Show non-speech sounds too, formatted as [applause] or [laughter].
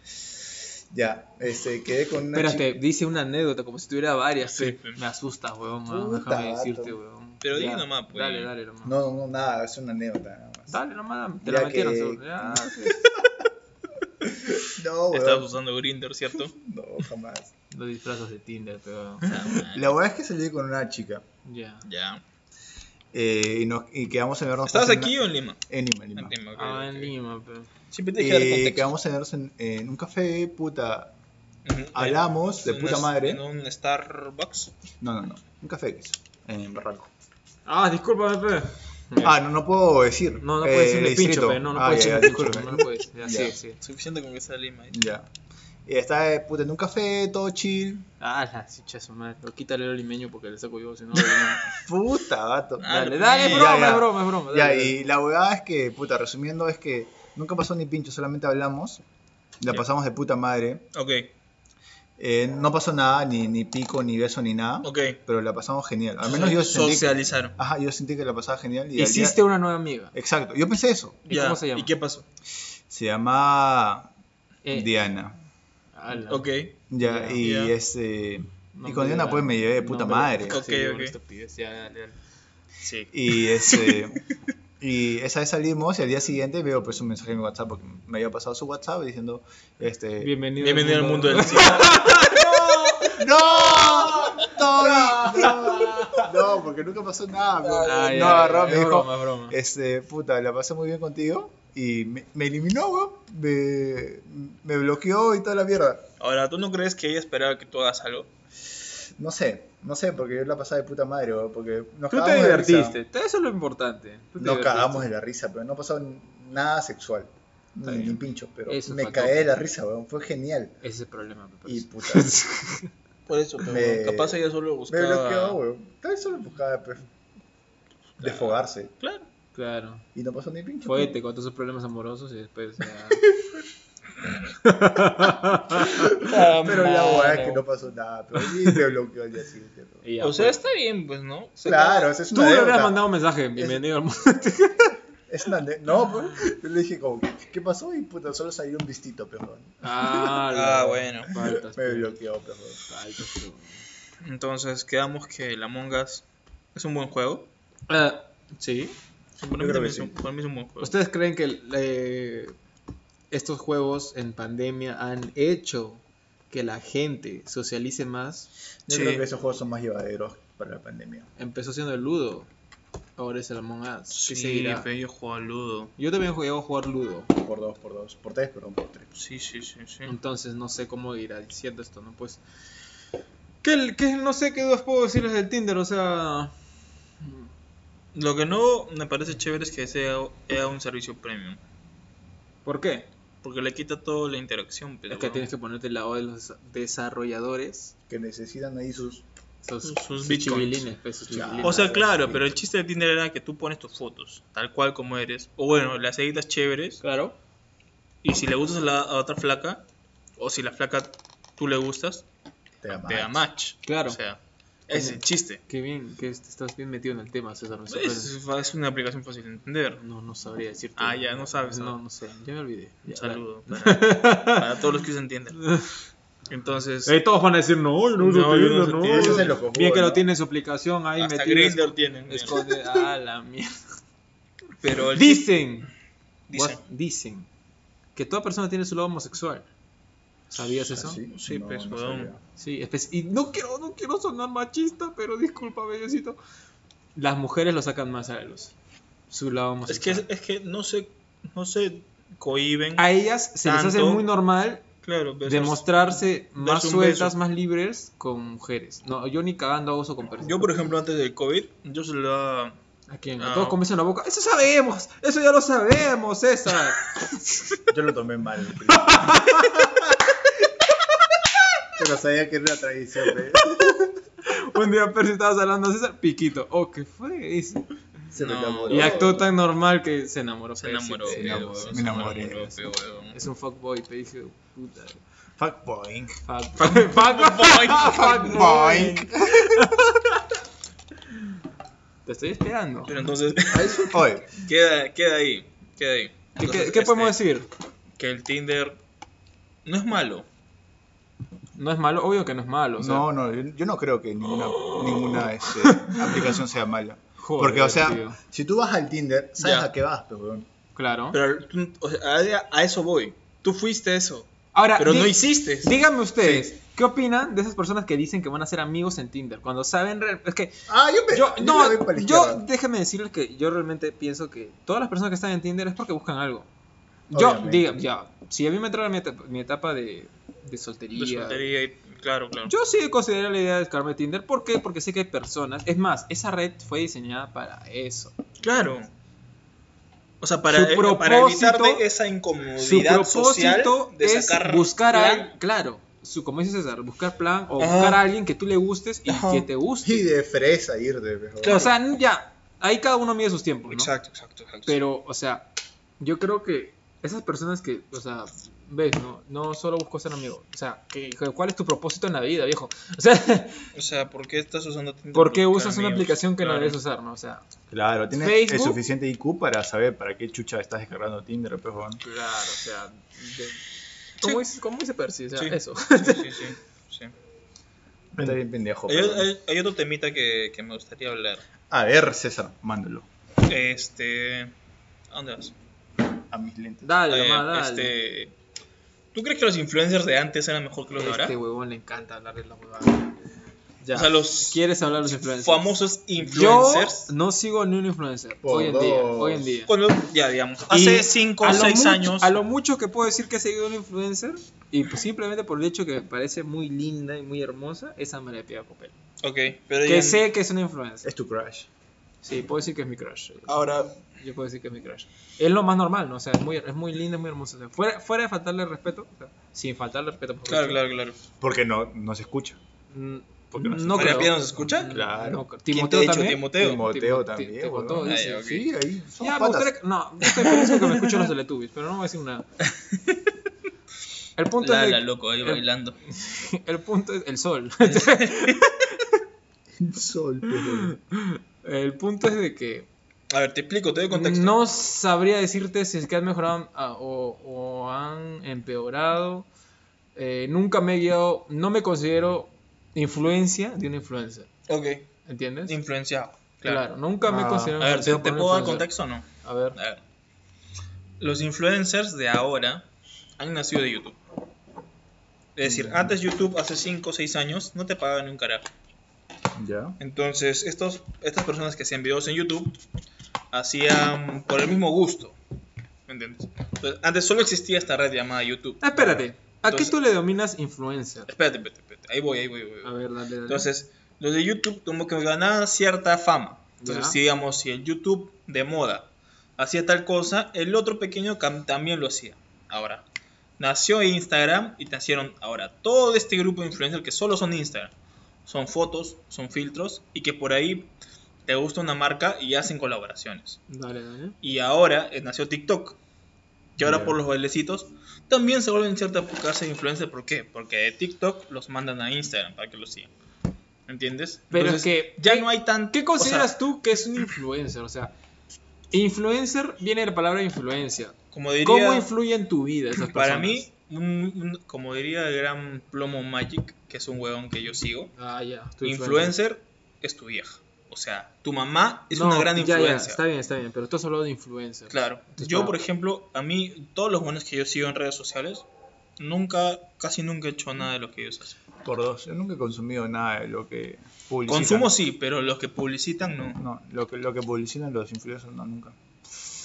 Ya, este, quedé con una Espérate, chica- dice una anécdota como si tuviera varias. Sí, pe. pe. Me asustas, weón. weón, Puta, déjame vato. decirte, weón. Pero di Ya, nomás, pues. Dale, dale, nomás. No, no, nada, es una anécdota nada más. Dale, nomás, te Ya la metieron que- seguro. Ya, [laughs] sí. No, Estabas weón. usando Grinder, ¿cierto? No, jamás. Los disfrazos de Tinder, pero. [laughs] La verdad es que salí con una chica Ya. Ah, ya. eh, y, nos, y quedamos en vernos. ¿Estabas pues en aquí una- o en Lima? En Lima, en Lima. En Lima, ok, Ah, ok. en Lima, pero. Siempre te dije Eh, quedamos en vernos en, en un café, puta. hablamos de puta madre. En un Starbucks. No, no, no. Un café X. En Barranco. Ah, discúlpame, pe. Ah, no, no puedo decir. Eh. No, no eh, puedes decirle distrito. pincho, pe. No, no Ah, puedes ya, decirle pincho. disculpe. No, no puedes. Ya, sí, Ya. sí. Suficiente con que sea Lima. ¿eh? Ya. Y está eh, puta en un café, todo chill. Ah, la chicha su madre. Lo quítale el limeño porque le [laughs] saco yo, si no. dale, Puta, gato. Ah, dale, lo- dale, Ya, broma, ya. es broma, es broma. Ya, dale, y la huevada es que, puta, resumiendo, es que nunca pasó ni pincho, solamente hablamos. La Ya. pasamos de puta madre. Ok, Eh, no pasó nada, ni, ni pico, ni beso, ni nada. ok. Pero la pasamos genial. Al menos yo sentí, que, Socializaron. ajá, yo sentí que la pasaba genial. Y dale. al día- Hiciste una nueva amiga. Exacto, yo pensé eso. ¿Y Ya, cómo se llama? ¿Y qué pasó? Se llama Eh, Diana. ala. Ok. Ya, Ya. y Ya. ese. No y con me Diana digas. pues me llevé de No puta me madre. digas. Ok, Sí, ok. una estupidez, ya, dale, dale. Sí. Y ese. Y esa vez salimos y al día siguiente veo pues un mensaje en mi WhatsApp porque me había pasado su WhatsApp diciendo este Bienvenido, Bienvenido al mundo del [laughs] cine. ¡No! No, no, no, porque nunca pasó nada, bro. Ah, ya, no ya, agarró, es me dijo, broma, es broma. este, puta, la pasé muy bien contigo y me, me eliminó, weón. Me, me bloqueó y toda la mierda. Ahora, ¿tú no crees que ella esperaba que tú hagas algo? No sé, no sé, porque yo la pasaba de puta madre, weón, porque nos Tú cagamos te de risa. divertiste. Eso es lo importante. Tú te Nos divertiste. cagamos de la risa, pero no pasó nada sexual. Está Ni, ni bien. pincho, pero Eso Pues, me faltó. cagué de la risa, weón. Fue genial. Ese es el problema, me Y [laughs] parece. puta. Por eso, pero Me- capaz ella solo me buscaba... bloqueó, weón. Tal vez solo buscaba pues, desfogarse. Claro. Claro. Y no pasó ni pincho. pues. Fue, te contó sus problemas amorosos y después. ya. [laughs] Pero la weá es que no pasó nada, pero sí me bloqueó al día siguiente. bro. Y ya, O sea, pues. está bien, pues, ¿no? O sea, Claro, esa es Tú una le deuda. hubieras mandado un mensaje. Bienvenido al mundo. Es una de- No, pues. Yo le dije como, que, ¿qué pasó? Y puta, solo salió un vistito, perdón. Ah, Ah, la- bueno. Faltas, Me pe. bloqueó, pues, perdón. Faltas, pe. Entonces, quedamos que el Among Us es un buen juego. Ah, sí. Para mí, Yo creo que también es un, sí. para mí es un buen juego. ¿Ustedes creen que eh, estos juegos en pandemia han hecho que la gente socialice más? Yo Sí. creo que esos juegos son más llevaderos para la pandemia. Empezó siendo el Ludo, ahora es el Among Us. y Sí, seguirá. pero yo juego al Ludo. Yo también jugué a jugar Ludo, Por dos, por dos. Por tres, perdón, por tres. Sí, sí, sí, sí. entonces no sé cómo irá diciendo esto, ¿no? Pues. Que, que no sé qué dos puedo decirles del Tinder, o sea. Lo que no me parece chévere es que sea, sea un servicio premium. ¿Por qué? Porque le quita toda la interacción. Pero Es que bueno. tienes que ponerte el lado de los desarrolladores Que necesitan ahí sus Sus, Sus sus bitcoins. chivilines, pues, sus chivilines. O sea, claro, pero el chiste de Tinder era que tú pones tus fotos, tal cual como eres. O bueno, las editas chéveres. Claro. Y si le gustas a la a otra flaca, o si la flaca tú le gustas, Te da te da match. match. Claro. O sea, es el chiste. Qué bien, que est- estás bien metido en el tema, César. me sorprende. Es, es una aplicación fácil de entender. No, no sabría decirte. Pues, Ah, ya, no sabes, No, ¿no? no sé, ya me olvidé. Un Ya, dale. saludo para, para todos los que se [laughs] entienden. Entonces, Eh, todos van a decir, no, yo no, uso No, yo no Tinder, uso no. Tinder. Eso se lo Bien conjugo, que lo ¿no? tiene en su aplicación ahí hasta metido. Grindr tienen. mira. esconde- [laughs] ah, la mierda. Pero el chiste- Dicen, dicen, what- dicen que toda persona tiene su lado homosexual. ¿Sabías eso? ¿Ah, sí? Sí, No, pues, no weón. sabía. Sí, espe- y no quiero, no quiero sonar machista, pero discúlpame, Diosito. Las mujeres lo sacan más a la luz. Su lado es que homosexual. es que no se no se cohiben. a ellas se les hace Tanto- muy normal Claro, pero eso es- demostrarse más un sueltas, beso. más libres con mujeres. No, yo ni cagando hago eso con personas. Yo, por ejemplo, antes del COVID, yo se lo daba ¿A quién? Ah. ¿A todos con beso en la boca? ¡Eso sabemos! ¡Eso ya lo [laughs] sabemos, César! Yo lo tomé mal. [laughs] Pero sabía que era una tradición. ¿eh? Un día Percy estaba hablando a César, piquito. Oh, ¿qué fue? Dice. Se No. me acabó. Y actuó tan normal que se enamoró. Oh. Se Percy, enamoró, Pues sí. pe, weón, enamoró, me se enamoré. enamoró, pe, weón. Es un fuckboy, te dije, puta. Fuckboy. Fuck, [laughs] fuckboy. Fuckboy. Te estoy esperando. Pero entonces, [laughs] Oye, queda, queda ahí. Queda ahí. ¿Qué, Entonces, qué- qué este, podemos decir? Que el Tinder no es malo. No es malo, obvio que no es malo. o sea, no, no, yo, yo no creo que ninguna, ninguna [laughs] este, aplicación sea mala. Joder, Porque, o sea, tío. si tú vas al Tinder, sabes Ya. a qué vas, pero weón. Claro. Pero tú- o sea, a, a eso voy. Tú fuiste eso. Ahora, Pero di- no hiciste. Díganme ustedes, ¿qué opinan de esas personas que dicen que van a ser amigos en Tinder? Cuando saben. real- Es que. Ah, yo me. Yo, [laughs] yo no, me voy para la yo, izquierda. déjenme decirles que yo realmente pienso que todas las personas que están en Tinder es porque buscan algo. Yo, Obviamente. diga, ya, si a mí me entraba mi etapa, mi etapa de, de soltería. De soltería y- claro, claro. Yo sí considero la idea de descargarme Tinder. ¿Por qué? Porque sé que hay personas. Es más, esa red fue diseñada para eso. Claro. O sea, para, Su eh, para propósito- evitarte esa Su incomodidad social propósito de es sacar buscar a plan. alguien. Claro, su, como dice César, buscar plan o Ajá. buscar a alguien que tú le gustes y Ajá. que te guste. Y de fresa irte, pero. O sea, n- ya, ahí cada uno mide sus tiempos, ¿no? Exacto, exacto, exacto. Pero, o sea, yo creo que esas personas que, o sea, ves, ¿no? No solo busco ser amigo. O sea, que- que- ¿cuál es tu propósito en la vida, viejo? [laughs] O sea, o sea, ¿por qué estás usando Tinder ¿por qué para usas una amigos? aplicación que no Claro. debes usar, no? O sea, Claro, tienes el Facebook. suficiente IQ para saber para qué chucha estás descargando Tinder, pues, weón. claro, o sea, de- ¿cómo, dice, ¿cómo dice Percy? O sea, Sí. eso. [laughs] Sí, sí, sí, sí. Está bien pendejo. Hay, pero- hay- hay otro temita que, que me gustaría hablar. A ver, César, mándalo. Este. ¿A dónde vas? A mis lentes. Dale, Eh, nomás, dale. Este. ¿Tú crees que los influencers de antes eran mejor que los de ahora? Este huevón le encanta hablar de la huevada. Ya. O sea, los ¿Quieres hablar de los influencers? Famosos Yo influencers. no sigo ni un influencer. Por hoy en día, dos. hoy en día. Cuando, ya, digamos, Y hace 5 a o lo 6 mucho- años. A lo mucho que puedo decir que he seguido un influencer, y pues simplemente por el hecho que me parece muy linda y muy hermosa, esa María Piedad Copel. Ok, pero Que ya- sé que es una influencer. Es tu crush. Sí, puedo decir que es mi crush. Ahora, Yo puedo decir que es mi crush. Es lo más normal, ¿no? O sea, es muy, es muy linda, es muy hermosa. O sea, fuera, fuera de faltarle respeto, o sea, sin faltarle respeto. mejor claro, dicho, claro, claro. Porque no, no se escucha. mm, Porque no se- no Mm, ¿María creo. Piedad nos escucha? No, Claro. no ¿Quién creo. te Timoteo ha dicho también. Timoteo? Timoteo Timoteo también, te contó, weón. dice. Ay, ok. Sí, ahí son Ya, me patas. gustaría que- No, este yo estoy feliz con que me escuchen los Teletubbies, pero no voy a decir [laughs] nada. El punto, Lala, es de- loco, ahí eh, bailando. el punto es [laughs] el sol. El sol, pero- el punto es de que A ver, te explico, te doy contexto. no sabría decirte si es que han mejorado ah, o, o han empeorado. Eh, nunca me he guiado, no me considero influencia de una influencer, Ok, ¿entiendes? influenciado. claro. Claro. nunca me he Ah, considerado A ver, ¿te, influenciado te por un puedo dar contexto influencer. o no? A ver, A ver. Los influencers de ahora han nacido de YouTube. Es decir, Mm. antes YouTube, hace 5 o 6 años, no te pagaban ni un carajo. Ya. Entonces, estos, estas personas que hacían videos en YouTube hacían por el mismo gusto. ¿Me entiendes? Entonces, antes solo existía esta red llamada YouTube. Ah, espérate, ¿a qué Entonces- tú le dominas influencer? Espérate, espérate, espérate. Ahí voy, ahí voy, voy. A voy. ver, dale, dale. Entonces, los de YouTube como que ganaban cierta fama. Entonces, Ya. si, digamos, si el YouTube de moda hacía tal cosa, el otro pequeño cam- también lo hacía. Ahora, nació Instagram y nacieron ahora todo este grupo de influencers que solo son Instagram. son fotos, son filtros y que por ahí te gusta una marca y hacen colaboraciones. Dale, dale. Y ahora eh, nació TikTok, que ahora Ya. por los bailecitos también se vuelven cierta clase de influencer. ¿Por qué? Porque de TikTok los mandan a Instagram para que los sigan. ¿Entiendes? Pero Entonces, es que. ya ¿qué- no hay tan... ¿Qué consideras tú que es un influencer? O sea, influencer viene de la palabra influencia. como diría, ¿Cómo influye en tu vida esas personas? para mí, un- un- como diría el gran plomo Magic, que es un huevón que yo sigo, Ah, ya. tu influencer es tu vieja. O sea, tu mamá es No, una gran ya, ya, influencia. está bien, está bien, pero tú has hablado de influencer. Claro. Entonces, yo, para- por ejemplo, a mí, todos los buenos que yo sigo en redes sociales, nunca, casi nunca he hecho nada de lo que ellos hacen. Por dos. Yo nunca he consumido nada de lo que publicitan. Consumo sí, pero los que publicitan no. No, lo que, lo que publicitan los influencers no, nunca.